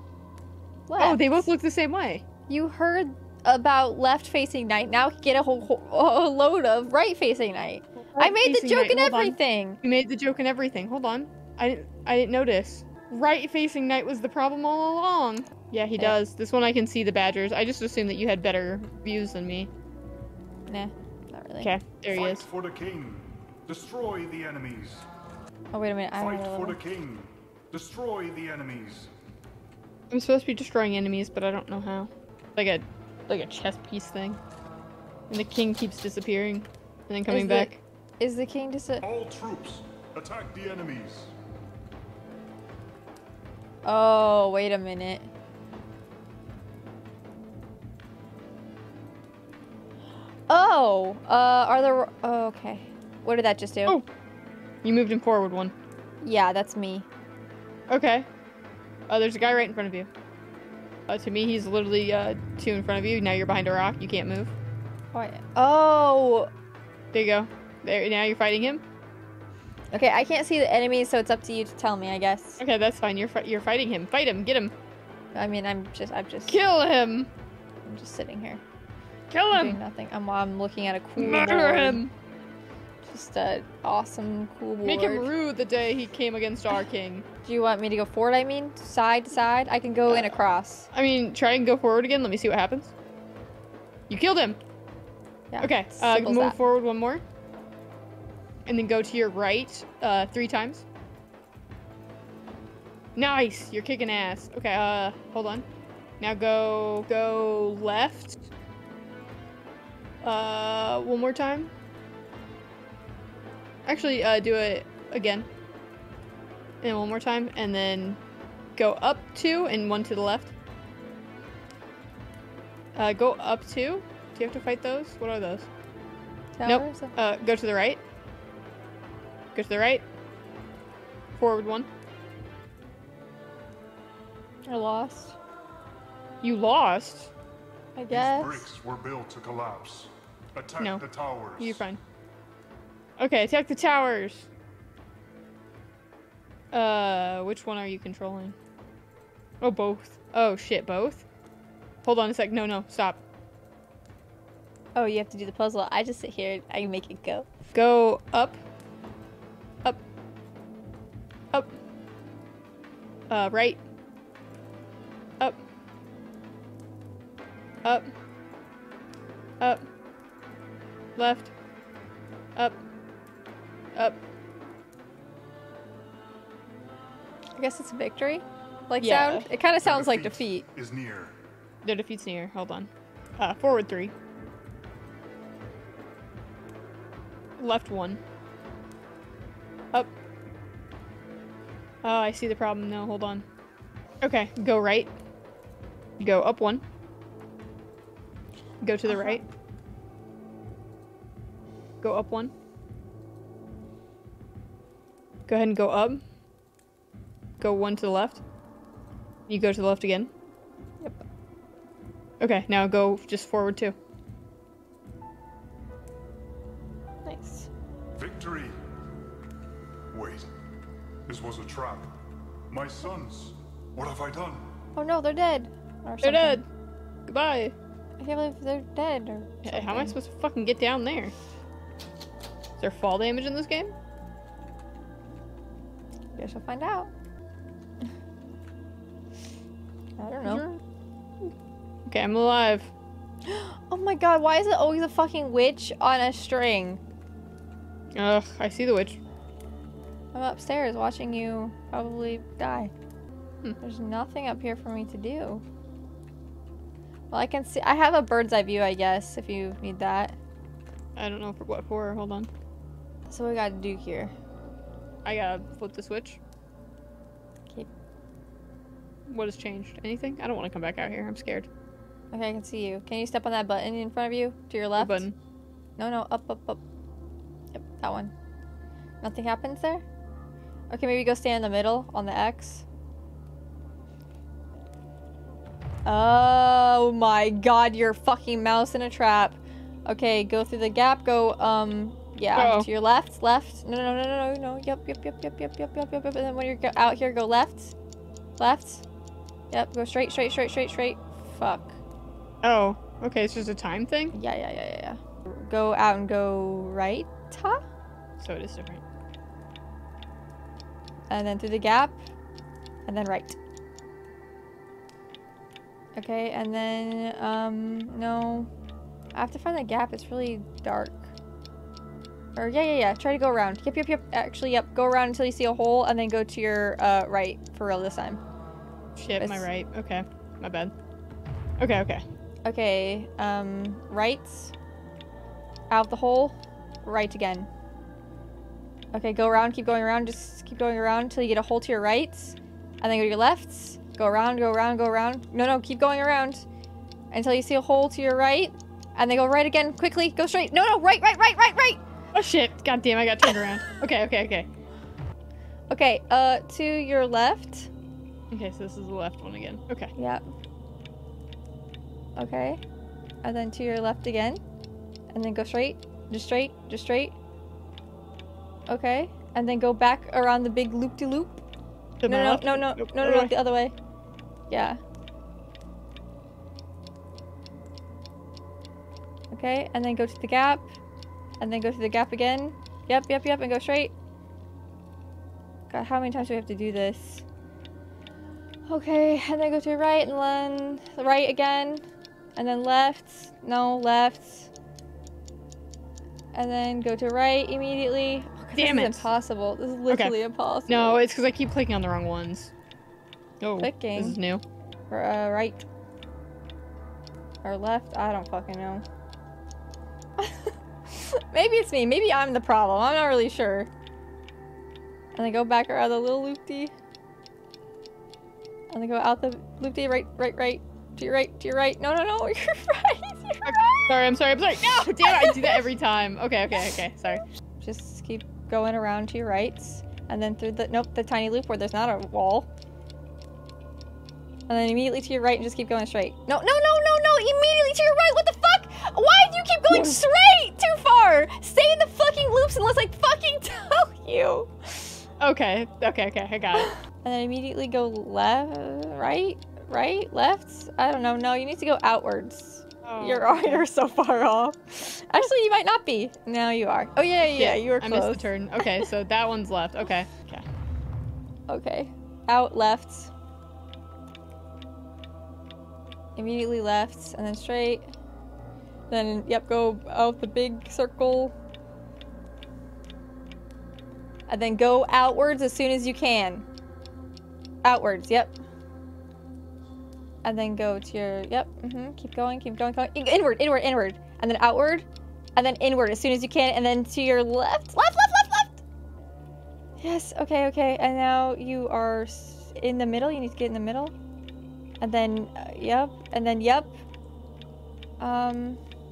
Oh, they both look the same way. You heard about left facing night. Now get a whole, whole a load of right facing night. I made the joke knight- and hold on. everything. You made the joke and everything. Hold on. I didn't. I didn't notice. Right facing knight was the problem all along. Yeah, he Yeah. does. This one I can see the badgers. I just assumed that you had better views than me. Nah, not really. Okay, there he Fight is. for the king. Destroy the enemies. Oh wait a minute. I Fight for the king. Destroy the enemies. I'm supposed to be destroying enemies, but I don't know how. Like a, like a chess piece thing. And the king keeps disappearing, and then coming Is the- back. Is the king just a? All troops, attack the enemies. Oh wait a minute. Oh, uh, are there? Oh, okay. What did that just do? Oh. You moved him forward one. Yeah, that's me. Okay. Oh, there's a guy right in front of you. Uh, to me, he's literally uh, two in front of you. Now you're behind a rock. You can't move. Oh, Oh, There you go. There. Now you're fighting him. okay. I can't see the enemies, so it's up to you to tell me. I guess. Okay, that's fine. You're you're fighting him. Fight him. Get him. I mean, I'm just, I'm just, Kill him. I'm just sitting here Kill doing him. nothing. I'm, I'm looking at a cool Murder board. him. Just a awesome cool board. Make him rue the day he came against our king. Do you want me to go forward? I mean, side to side. I can go in Uh, across. I mean, try and go forward again. Let me see what happens. You killed him. Yeah. Okay. Uh, move that. forward one more. And then go to your right uh, three times. Nice. You're kicking ass. Okay. Uh, hold on. Now go go left. Uh, one more time. Actually, uh, do it again. And one more time, and then go up two and one to the left. Uh, go up two. Do you have to fight those? What are those? Nope. Towers? Uh, go to the right. Go to the right. Forward one. I lost. You lost. I These guess. bricks were built to collapse. Attack No. the towers. You're fine. Okay, attack the towers. Uh, which one are you controlling? Oh, both. Oh, shit, both? Hold on a sec. No, no, stop. Oh, you have to do the puzzle. I just sit here and I make it go. Go up. Up. Up. Uh, right. Up. Up. Up. Left. Up. Up. Guess it's a victory. Like Yeah. sound. It kind of sounds like Defeat defeat. Is near. The defeat's near. Hold on. Uh, forward three. Left one. Up. Oh, I see the problem now. Hold on. Okay, go right. Go up one. Go to the Uh-huh. right. Go up one. Go ahead and go up. Go one to the left. You go to the left again. Yep. Okay, now go just forward two. Nice. Victory. Wait. This was a trap. My sons. What have I done? Oh no, they're dead. Or They're dead. Goodbye. I can't believe they're dead. Or Hey, How am I supposed to fucking get down there? Is there fall damage in this game? Guess we'll find out. I don't know. Okay, I'm alive. Oh my god, why is it always a fucking witch on a string? Ugh, I see the witch. I'm upstairs watching you probably die. Hmm. There's nothing up here for me to do. Well, I can see. I have a bird's eye view, I guess, if you need that. I don't know for what for. Hold on. So what we gotta do here? I gotta flip the switch. What has changed? Anything? I don't want to come back out here. I'm scared. Okay, I can see you. Can you step on that button in front of you to your left? button. No, no, up, up, up. Yep, that one. Nothing happens there? Okay, maybe go stand in the middle on the X. Oh my god, you're a fucking mouse in a trap. Okay, go through the gap, go, um, yeah, Uh-oh. to your left, left. No, no, no, no, no, no, yep, yep, yep, yep, yep, yep, yep, yep, yep. And then when you're out here, go left, left. Yep, go straight, straight, straight, straight, straight. Fuck. Oh, okay. It's just a time thing. Yeah, yeah, yeah, yeah, yeah. Go out and go right, huh? So it is different. and then through the gap, and then right. Okay, and then, um, no. I have to find the gap, it's really dark. Or, yeah, yeah, yeah, try to go around. Yep, yep, yep, actually, yep, go around until you see a hole, and then go to your, uh, right, for real this time. Shit, my right. Okay, my bad. Okay, okay. Okay, um, right, out of the hole, right again. Okay, go around, keep going around, just keep going around until you get a hole to your right, and then go to your left. Go around, go around, go around. No, no, keep going around until you see a hole to your right, and then go right again, quickly, go straight. No, no, right, right, right, right, right. Oh shit! God damn! I got turned around. Okay, okay, okay. Okay, uh, to your left. Okay, so this is the left one again. Okay. Yep. Okay, and then to your left again, and then go straight, just straight, just straight. Okay, and then go back around the big loop de loop. No, no, no, no, no, no, no, way. the other way. Yeah. Okay, and then go to the gap, and then go to the gap again. Yep, yep, yep, and go straight. God, how many times do we have to do this? Okay, and then go to right, and then right again, and then left. No, left. And then go to right immediately. Oh, Damn this it. is impossible. This is literally impossible. No, it's because I keep clicking on the wrong ones. Oh, Clicking. this is new. Or, uh, right. Or left. I don't fucking know. Maybe it's me. Maybe I'm the problem. I'm not really sure. And then go back around the little loopty. And then go out the loopty. Right, right, right. To your right, to your right. No, no, no. You're right. You're right. Sorry, I'm sorry, I'm sorry. No, damn it, I do that every time. Okay, okay, okay. Sorry. Just keep going around to your right. And then through the, nope, the tiny loop where there's not a wall. And then immediately to your right and just keep going straight. No, no, no, no, no! Immediately to your right! What the fuck? Why do you keep going straight? Too far! Stay in the fucking loops unless I fucking tell you! Okay, okay, okay. I got it. And then immediately go left, right, right, left? I don't know. No, you need to go outwards. Oh, You're you're so far off. Actually, you might not be. Now you are. Oh yeah, yeah, yeah you were I close. missed the turn. Okay, so that one's left. Okay. Okay. Okay. out left. Immediately left, and then straight. Then, yep, go out the big circle. And then go outwards as soon as you can. Outwards, yep. And then go to your, yep, mm -hmm, keep going, keep going, going. Inward, inward, inward. And then outward. And then inward as soon as you can. And then to your left, left, left, left, left. Yes, okay, okay. And now you are in the middle. You need to get in the middle. And then, uh, yep. And then, yep. Um,